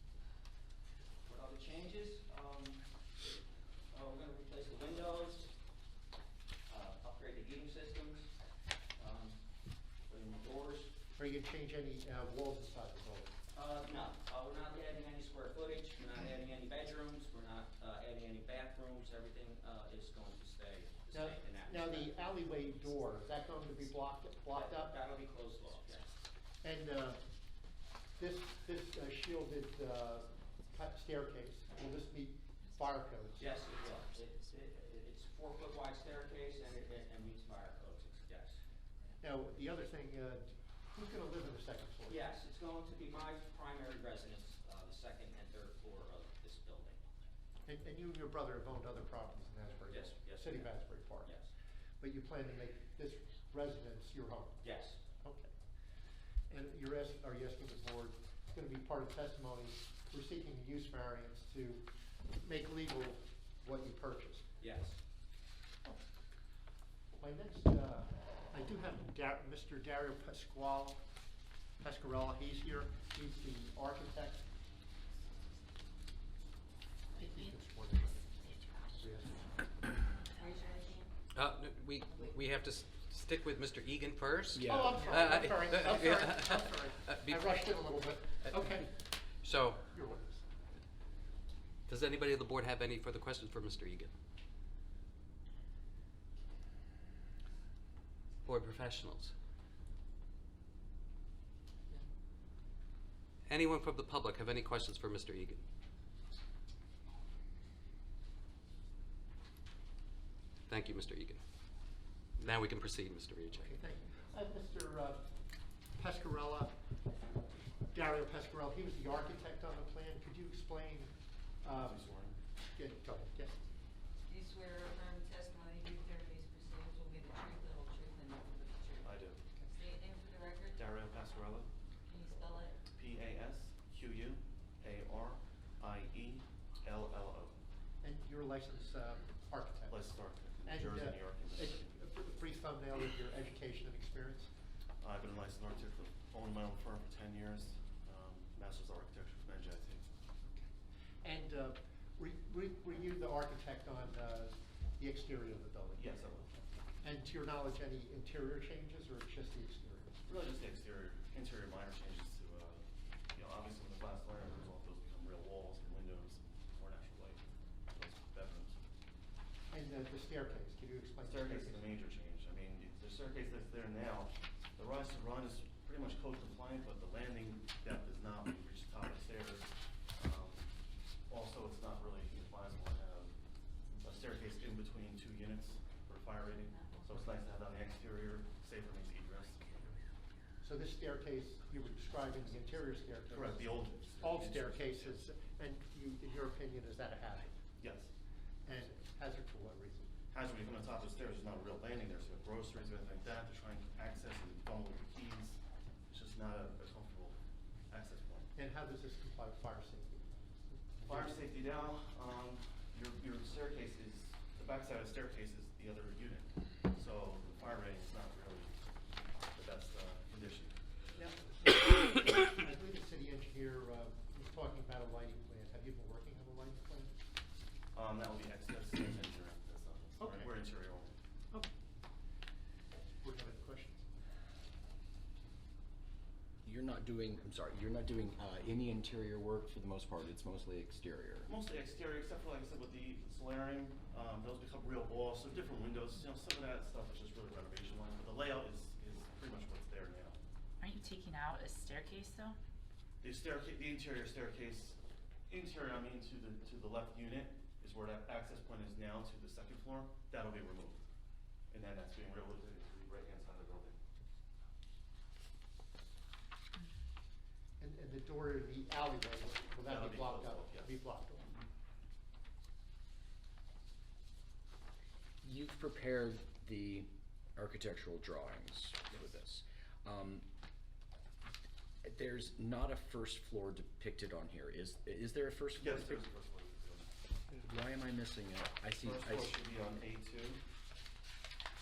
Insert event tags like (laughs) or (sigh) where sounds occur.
What other changes? Um, uh, we're gonna replace the windows, uh, upgrade the heating systems, um, put in the doors. Are you gonna change any uh, walls inside the building? Uh, no, uh, we're not adding any square footage, we're not adding any bedrooms, we're not, uh, adding any bathrooms, everything, uh, is going to stay the Now, same in that. now the respect. alleyway door, is that going to be blocked, blocked up? That'll be closed off, yes. And uh, this, this uh, shielded uh, cut staircase, will this meet fire codes? Yes, it will. It- it- It's a four-foot wide staircase and it and meets fire codes, yes. Now, the other thing, uh, who's gonna live in the second floor? Yes, it's going to be my primary residence, uh, the second and third floor of this building. And and you and your brother have owned other properties in Asbury? Yes, yes, City of yes. Asbury Park? Yes, But you plan to make this residence your home? yes, Okay. And you're asking, are you asking the board, it's going to be part of testimony, we're seeking a use variance to make legal what you purchased. yes. My next, uh, I do have Dar- Mr. Dario Pasquale, Pasquarella, he's here, he's the architect. I think he's been sworn in. Yes. Raise your right hand. Uh, no, We, we have to s- stick with Mr. Egan first? Yeah. Oh, I'm sorry, I'm sorry, I'm sorry, I'm sorry. (laughs) Uh, I rushed it a little bit. Uh, Okay, So, you're with us. does anybody on the board have any further questions for Mr. Egan? Board professionals? Anyone from the public have any questions for Mr. Egan? Thank you, Mr. Egan. Now we can proceed, Mr. Riacek. Okay, thank you. Uh, Mr. uh, Pescarella, Dario Pescarella, he was the architect on the plan. Could you explain? um, Yeah, go ahead, yes. Do you swear or affirm the testimony you give during these proceedings will be the truth, the whole truth, and nothing but the truth? I do. State your name for the record. Dario Pasquarello, Can you spell it? E P-A-S-Q-U-A-R-I-E-L-L-O. And you're a licensed uh, architect? Licensed architect, And, New Jersey, uh, New York, and edu- Mississippi. a br- Brief thumbnail of your education and experience? I've been a licensed architect, owning my own firm for 10 years, um, master's of architecture from NJIT. And uh, were were- were you the architect on uh, the exterior of the building? Yes, I will. And to your knowledge, any interior changes or just the exterior? Really just the exterior, interior minor changes to, uh, you know, obviously when the glass liner comes off, those become real walls and windows, and more natural light, those bedrooms. And uh, the staircase, could you explain? the Staircase is a major change. I mean, the staircase that's there now, the rise to run is pretty much code compliant, but the landing depth is not, we reach the top of the stairs. Um, Also, it's not really advisable to have a staircase in between two units for fire rating, so it's nice to have that on the exterior, safer means egress. So this staircase, you were describing the interior staircase? Correct, the old. All staircases, and you, in your opinion, is that a hazard? Yes. And hazard for what reason? As when you come on top of the stairs, there's not a real landing there, so the groceries or anything like that, they're trying to access and fumble with the keys. It's just not a a comfortable access point. And how does this comply with fire safety? Fire safety now, um, your, your staircase is, the backside of the staircase is the other unit. So the fire rating is not really the best, uh, condition. Now, I believe the city engineer uh, was talking about a lighting plan. Have you been working on a lighting plan? Um, that will be excess interior, that's not, that's not- Okay. we're interior only. Okay. Would you have any questions? You're not doing, I'm sorry, you're not doing uh, any interior work for the most part, it's mostly exterior. Mostly exterior, except for, like I said, with the solarium, um, those become real walls, so different windows, you know, some of that stuff is just really renovation line, but the layout is, is pretty much what's there now. Aren't you taking out a staircase though? The staircase, the interior staircase, interior, I mean, to the, to the left unit is where that access point is now to the second floor. That'll be removed. And then that's being removed to the right-hand side of the building. And, and the door in the alleyway, will That'll that be be blocked closed up? off, yes. Be blocked off? You've prepared the architectural drawings for this. Um, There's not a first floor depicted on here, is, is there a first floor? Yes, there's the depic- first floor. Why am I missing it? I see, First I floor see, should be on A2,